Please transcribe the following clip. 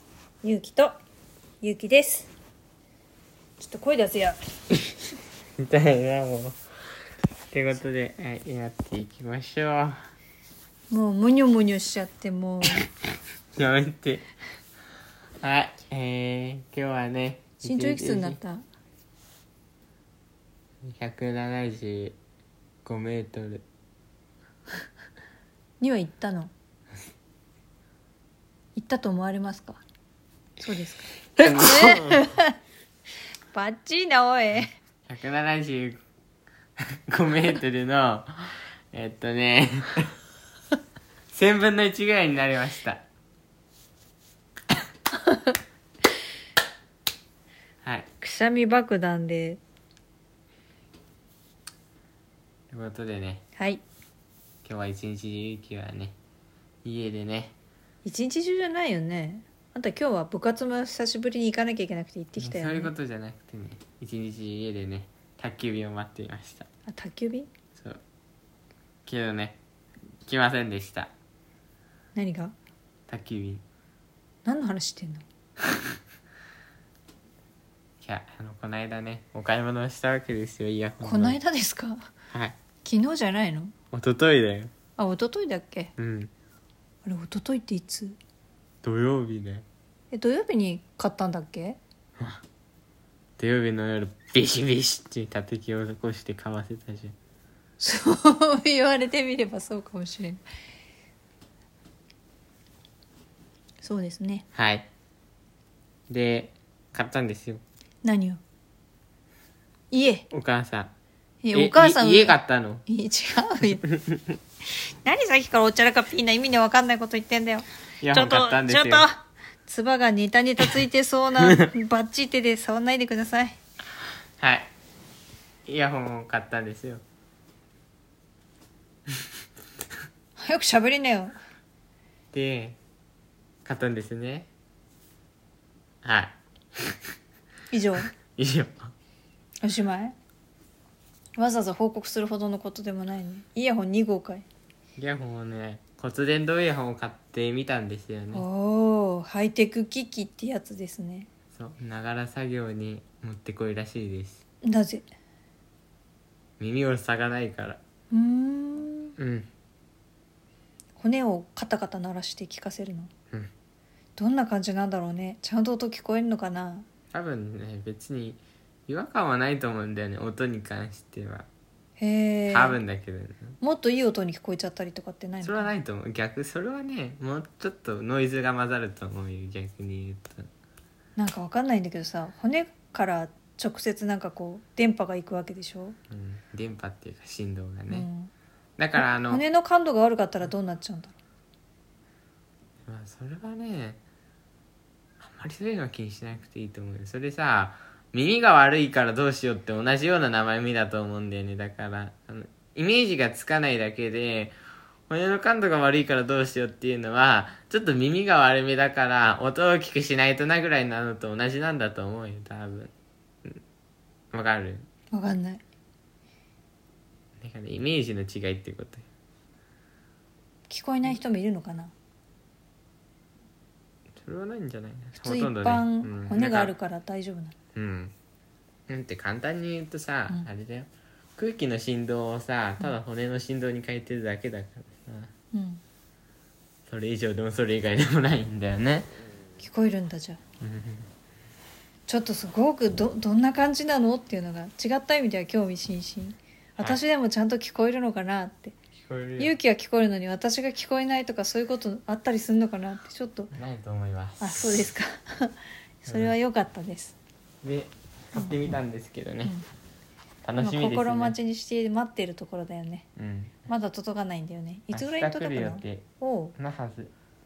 ゆうきとゆうきです。ちょっと声出せや。みたいなもう。ってことで、はい、やっていきましょもうむにょむにょしちゃって もうう。やめて。はい、えー、今日はね。身長いくつになった？ ?175 メートル。には行ったの。行ったと思われますか？そうですか。 バッチリなおい。 175メートルの、 えっとね、1000分の1ぐらいになりました。 はい。くしゃみ爆弾で、ということでね、はい。今日は一日ゆうきはね、家でね、一日中じゃないよね。あんた今日は部活も久しぶりに行かなきゃいけなくて行ってきたよ、ね。そういうことじゃなくてね一日家でね宅急便を待っていましたあ宅急便？そうけどね来ませんでした何が？宅急便何の話してんの？いやあのこないだねお買い物をしたわけですよイヤホンこないだですか？はい昨日じゃないの？一昨日だよあ一昨日だっけ？うんあれ一昨日っていつ土曜日ねえ土曜日に買ったんだっけ土曜日の夜ビシビシって叩きを起こしてかませたじそう言われてみればそうかもしれないそうですねゃんはいで買ったんですよ何を家お母さんえお母さんい家買ったのい 違うよ何さっきからおっちゃらかピーな意味のわかんないこと言ってんだよイちょヤっとホンち買ったんですょよっとつばがネタネタついてそうなバッチ手で触んないでくださいはいイヤホンを買ったんですよ早く喋りなよで買ったんですねは以上い 以上おしまいわざわざ報告するほどのことでもないねイヤホン2号かいイヤホンをね骨伝導イヤホンを買ってみたんですよねおおハイテク機器ってやつですねそうながら作業に持ってこいらしいですなぜ耳を塞がないからうーんうん骨をカタカタ鳴らして聞かせるのうんどんな感じなんだろうねちゃんと音聞こえるのかな多分ね別に違和感はないと思うんだよね音に関してはへえ多分だけどねもっといい音に聞こえちゃったりとかってないのそかれはなないと思う逆それはねもうちょっとノイズが混ざると思うよ逆に言うとなんかわかんないんだけどさ骨から直接なんかこう電波が行くわけでしょ、うん、電波っていうか振動がね、うんだからあの、骨の感度が悪かったらどうなっちゃうんだろまあそれはねあんまりそういうのは気にしなくていいと思うよそれさ耳が悪いからどうしようって同じような名前見だと思うんだよねだからあのイメージがつかないだけで骨の感度が悪いからどうしようっていうのはちょっと耳が悪めだから音を大きくしないとなぐらいなのと同じなんだと思うよ多分うんわかるうわかんないだからイメージの違いってことよ聞こえない人もいるのかなそれはないんじゃない普ほ通一とんどねうん般骨があだからるから大丈夫なのうん。なんて簡単に言うとさ、うんあれだよ。空気の振動をさ、ただ骨の振動に変えてるだけだからさ、うんそれ以上でもそれ以外でもないんだよね。聞こえるんだじゃあちょっとすごくどどんな感じなのっていうのが違った意味では興味津々私でもちゃんと聞こえるのかなって、聞こえ勇気は聞こえるのに私が聞こえないとかそういうことあったりするのかなってちょっとないと思います。あそうですか それは良かったです、で、買ってみたんですけどね。楽今しみです、ね。心待ちにして待っているところだよねうん。まだ届かないんだよねいつぐらいに届く明の日来る予おおう定なはず。